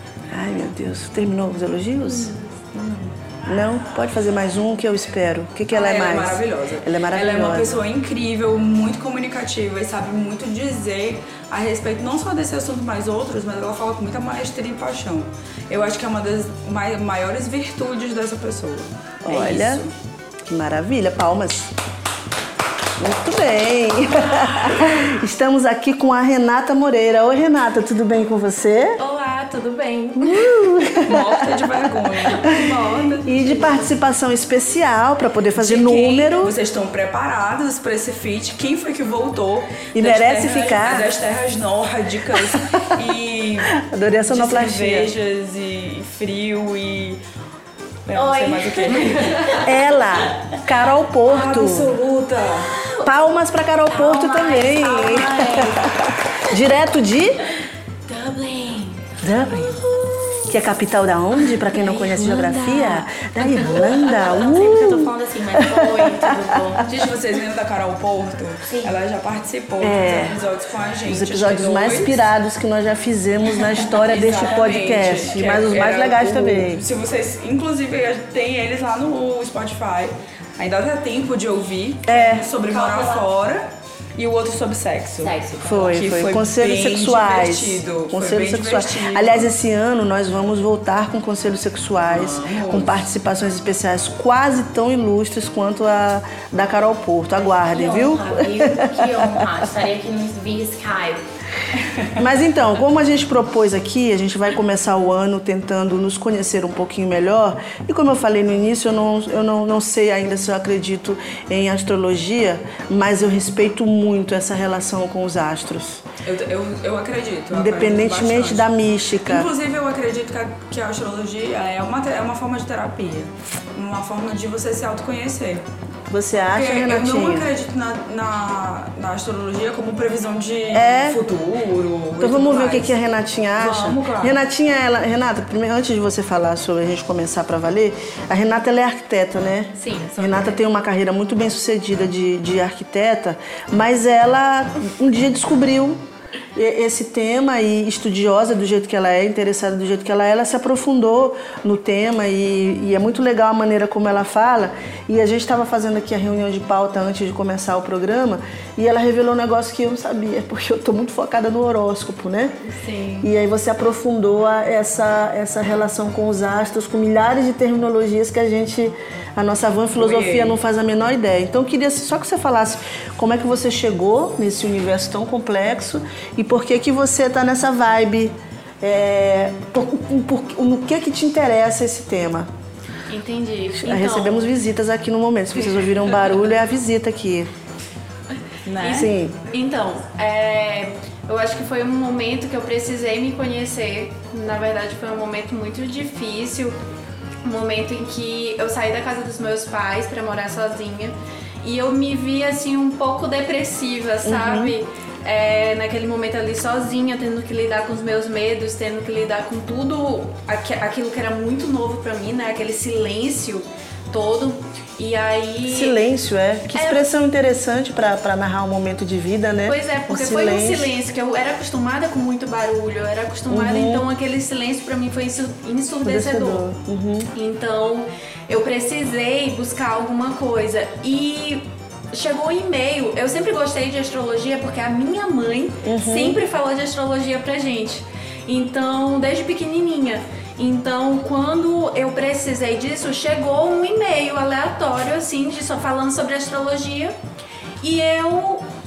Ai, meu Deus. Terminou os elogios? Não? Pode fazer mais um que eu espero. O que, que ela é mais? é maravilhosa. Ela é maravilhosa. Ela é uma pessoa incrível, muito comunicativa e sabe muito dizer a respeito não só desse assunto, mas outros, mas ela fala com muita maestria e paixão. Eu acho que é uma das mai- maiores virtudes dessa pessoa. É Olha, isso. que maravilha. Palmas. Muito bem. Estamos aqui com a Renata Moreira. Oi, Renata, tudo bem com você? Olá, tudo bem? Morta de vergonha. Moda. E de participação especial para poder fazer De quem número. Vocês estão preparados pra esse feat? Quem foi que voltou? E das merece terras- é, ficar? Das terras nórdicas e. Adorei a de sonoplastia. cervejas e frio e. Eu Não sei Oi. mais o que. Ela, Carol Ah, Porto. Absoluta. Palmas para Carol Porto também. Direto de Dublin. Dublin, que é a capital da onde, para quem não Da conhece Irlanda. geografia? Da Irlanda. Não sei porque eu tô Uh! falando assim, mas oi, tudo Gente, vocês lembram da Carol Porto? Sim. Ela já participou É. dos episódios com a gente. Os acho episódios que mais dois. pirados que nós já fizemos na história deste Exatamente, podcast, que é mas os era mais legais o- também. Se vocês, inclusive, tem eles lá no Spotify. Ainda dá tempo de ouvir É. sobre Calma morar lá. fora e o outro sobre sexo. bom? Sexo. Foi, que foi. foi Conselhos bem sexuais. divertido, foi Conselhos bem sexuais. divertido. Aliás, esse ano nós vamos voltar com conselhos sexuais, com participações especiais quase tão ilustres quanto a da Carol Porto. Aguardem, Que viu? honra, viu? Que honra. Estarei aqui no Big Skype. Mas então, como a gente propôs aqui, a gente vai começar o ano tentando nos conhecer um pouquinho melhor. E como eu falei no início, eu não, eu não, não sei ainda se eu acredito em astrologia, mas eu respeito muito essa relação com os astros. Eu, eu, eu acredito. eu Independentemente acredito da Tá, bastante. mística. Inclusive, eu acredito que a, que a astrologia é uma, te- é uma forma de terapia. Uma forma de você se autoconhecer. Você É, acha, Porque É, eu não Renatinha? acredito na, na, na astrologia como previsão de É. futuro. Então vamos ver o que, que a Renatinha acha. Vamos, claro. Renatinha, ela, Renata, primeiro, antes de você falar sobre a gente começar pra valer, a Renata ela é arquiteta, né? Sim, sou Renata tem uma carreira muito bem sucedida de, de arquiteta, mas ela um dia descobriu e- esse tema e estudiosa do jeito que ela é, interessada do jeito que ela é, ela se aprofundou no tema e, e é muito legal a maneira como ela fala. E a gente estava fazendo aqui a reunião de pauta antes de começar o programa e ela revelou um negócio que eu não sabia, porque eu tô muito focada no horóscopo, né? Sim. E aí você aprofundou a- essa, essa relação com os astros, com milhares de terminologias que a gente, a nossa van filosofia não faz a menor ideia. Então eu queria só que você falasse como é que você chegou nesse universo tão complexo e por que que você está nessa vibe, é, por- por- no que que te interessa esse tema. Entendi. Ah, Então, Recebemos visitas aqui no momento, se vocês ouviram um barulho, é a visita aqui. né? Sim. Então, é, eu acho que foi um momento que eu precisei me conhecer. Na verdade, foi um momento muito difícil. Um momento em que eu saí da casa dos meus pais pra morar sozinha. E eu me vi, assim, um pouco depressiva, sabe? É, naquele momento ali sozinha, tendo que lidar com os meus medos, tendo que lidar com tudo aqu- aquilo que era muito novo pra mim, né? Aquele silêncio todo. E aí. Silêncio, é. Que É. expressão interessante para narrar um momento de vida, né? Pois é, O porque foi um silêncio que eu era acostumada com muito barulho, eu era acostumada, então aquele silêncio pra mim foi ensu- ensurdecedor. Ensurdecedor, uhum. Então eu precisei buscar alguma coisa e chegou um e-mail. Eu sempre gostei de astrologia porque a minha mãe sempre falou de astrologia pra gente. Então, desde pequenininha. Então, quando eu precisei disso, chegou um e-mail aleatório assim, de só falando sobre astrologia. E eu